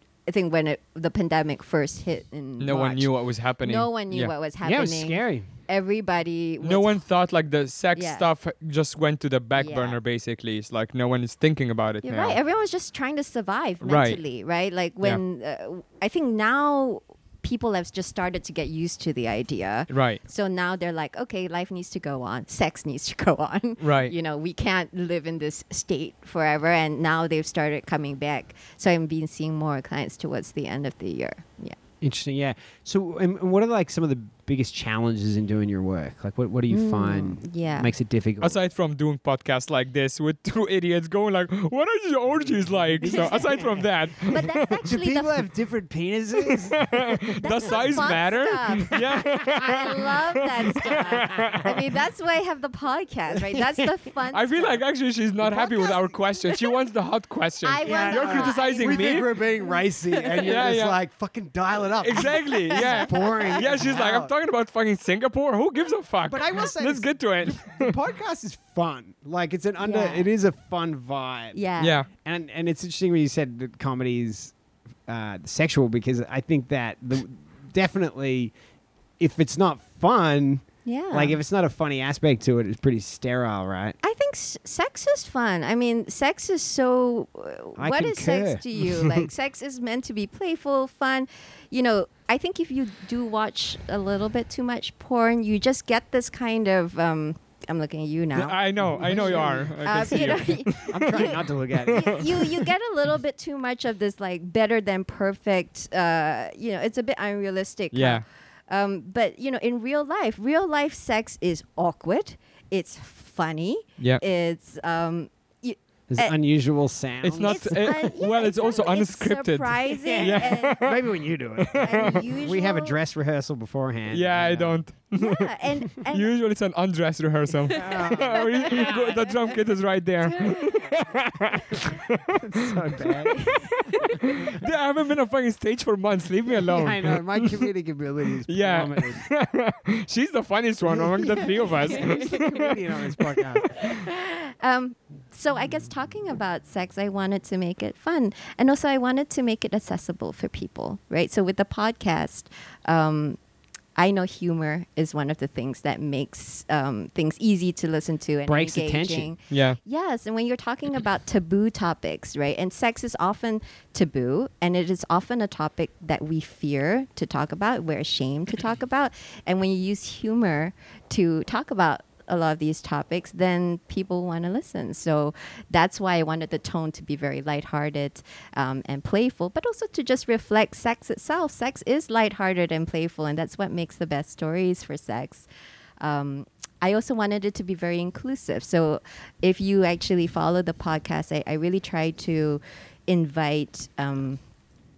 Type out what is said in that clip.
I think when it, the pandemic first hit in No one March, knew what was happening. No one knew Yeah. what was happening. Yeah, it was scary. Everybody was No one thought like the sex Yeah. stuff just went to the back Yeah. burner basically. It's like no one is thinking about it You're now. right. Everyone was just trying to survive Right. mentally, right? Like when uh, I think now people have just started to get used to the idea. Right. So now they're like, okay, life needs to go on. Sex needs to go on. Right. You know, we can't live in this state forever. And now they've started coming back. So I've been seeing more clients towards the end of the year. Yeah. Interesting, yeah. So, and, and what are like some of the biggest challenges in doing your work? Like, what, what do you find Mm, yeah. makes it difficult? Aside from doing podcasts like this with two idiots going like, "What are your orgies like?" So aside from that, But that's do actually people the have different penises? does size fun matter? stuff. yeah. I love that stuff. I mean, that's why I have the podcast, right? That's the fun. I feel stuff. like actually she's not happy with our question. She wants the hot question. I want You're the- criticizing me. being racy, and you're Yeah, just yeah. like, fucking dial it up. Exactly. Yeah. boring. Yeah, she's like, I'm talking about fucking Singapore. Who gives a fuck? But I will say this- let's get to it. the podcast is fun. Like, it's an under. Yeah. It is a fun vibe. Yeah. yeah. And and it's interesting when you said that comedy is uh, sexual because I think that the, definitely, if it's not fun, Yeah. like if it's not a funny aspect to it, it's pretty sterile, right? I think s- sex is fun. I mean, sex is so. Uh, I what is concur. sex to you? like, sex is meant to be playful, fun. You know, I think if you do watch a little bit too much porn, you just get this kind of. Um, I'm looking at you now. I know. I know you are. I can Uh, see you you. know, I'm trying not to look at it. you you get a little bit too much of this like better than perfect. Uh, you know, it's a bit unrealistic. huh? Yeah. Um, but you know, in real life, real life sex is awkward. It's funny. Yeah. It's um. You, There's Uh, unusual sound. It's not- uh, well, it's also unscripted. surprising Yeah. Maybe when you do it. and unusual. We have a dress rehearsal beforehand. Yeah, I and, uh, don't. Yeah, and, and Usually it's an undress rehearsal. We- we go- the drum kit is right there. It's so bad. Dude, I haven't been on fucking stage for months. Leave me I alone. know my comedic ability is Yeah. plummeted. She's the funniest one among the three of us. He's the comedian on this podcast. um, so I guess talking about sex, I wanted to make it fun, and also I wanted to make it accessible for people, right? So with the podcast, um, I know humor is one of the things that makes um, things easy to listen to and Breaks the engaging. tension. Yeah. Yes, and when you're talking about taboo topics, right? And sex is often taboo, and it is often a topic that we fear to talk about, we're ashamed to talk about. And when you use humor to talk about a lot of these topics, then people want to listen. So that's why I wanted the tone to be very lighthearted um, and playful, but also to just reflect sex itself. Sex is lighthearted and playful, and that's what makes the best stories for sex um, I also wanted it to be very inclusive. So if you actually follow the podcast, I, I really try to invite um,